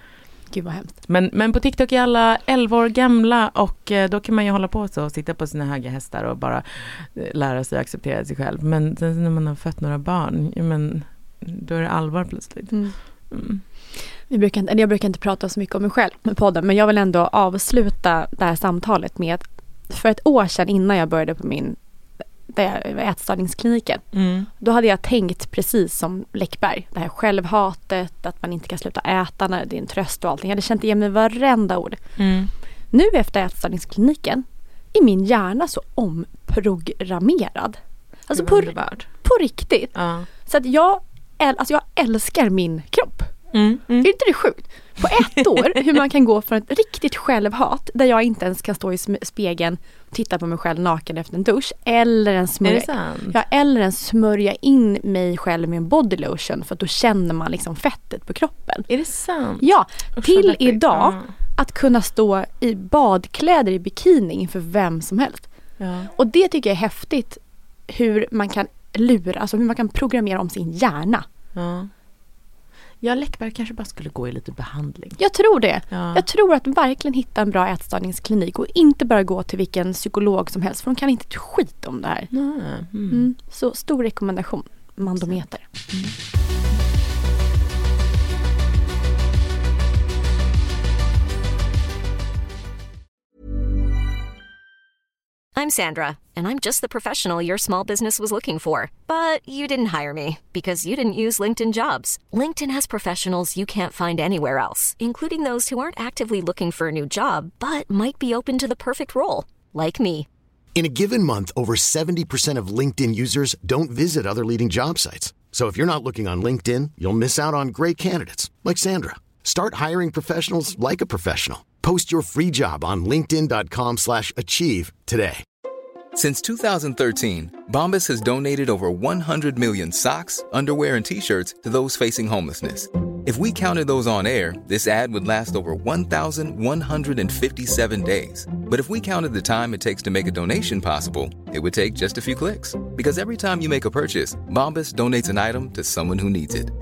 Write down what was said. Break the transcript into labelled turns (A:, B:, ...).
A: Gud vad hemskt.
B: Men, men på TikTok är alla 11 år gamla och eh, då kan man ju hålla på så och sitta på sina höga hästar och bara eh, lära sig acceptera sig själv. Men sen när man har fött några barn, men då är det allvar plötsligt.
A: Mm.
B: Mm.
A: Vi brukar eller jag brukar inte prata så mycket om mig själv med podden men jag vill ändå avsluta det här samtalet med att för ett år sedan innan jag började på min ätstörningskliniken.
B: Mm.
A: Då hade jag tänkt precis som Läckberg. Det här självhatet, att man inte kan sluta äta när det är en tröst och allting. Jag hade känt igen mig i varenda ord.
B: Mm.
A: Nu efter ätstörningskliniken är min hjärna så omprogrammerad. Alltså på, på riktigt.
B: Ja.
A: Så att jag, äl- alltså jag älskar min kropp.
B: Mm.
A: Är inte det sjukt? På ett år hur man kan gå från ett riktigt självhat där jag inte ens kan stå i spegeln och titta på mig själv naken efter en dusch eller en smörja, ja, eller en smörja in mig själv med en body lotion för att då känner man liksom fettet på kroppen.
B: Är det sant?
A: Ja, till idag att kunna stå i badkläder i bikini inför vem som helst.
B: Ja.
A: Och det tycker jag är häftigt hur man kan lura, alltså hur man kan programmera om sin hjärna.
B: Ja. Ja, Läckberg kanske bara skulle gå i lite behandling.
A: Jag tror det.
B: Ja.
A: Jag tror att verkligen hitta en bra ätstörningsklinik och inte bara gå till vilken psykolog som helst för de kan inte ett skit om det här.
B: Mm.
A: Mm. Så stor rekommendation, Mandometer.
C: I'm Sandra, and I'm just the professional your small business was looking for. But you didn't hire me because you didn't use LinkedIn jobs. LinkedIn has professionals you can't find anywhere else, including those who aren't actively looking for a new job but might be open to the perfect role, like me.
D: In a given month, over 70% of LinkedIn users don't visit other leading job sites. So if you're not looking on LinkedIn, you'll miss out on great candidates like Sandra. Start hiring professionals like a professional. Post your free job on linkedin.com/achieve today.
E: Since 2013, Bombas has donated over 100 million socks, underwear, and t-shirts to those facing homelessness. If we counted those on air, this ad would last over 1,157 days. But if we counted the time it takes to make a donation possible, it would take just a few clicks. Because every time you make a purchase, Bombas donates an item to someone who needs it.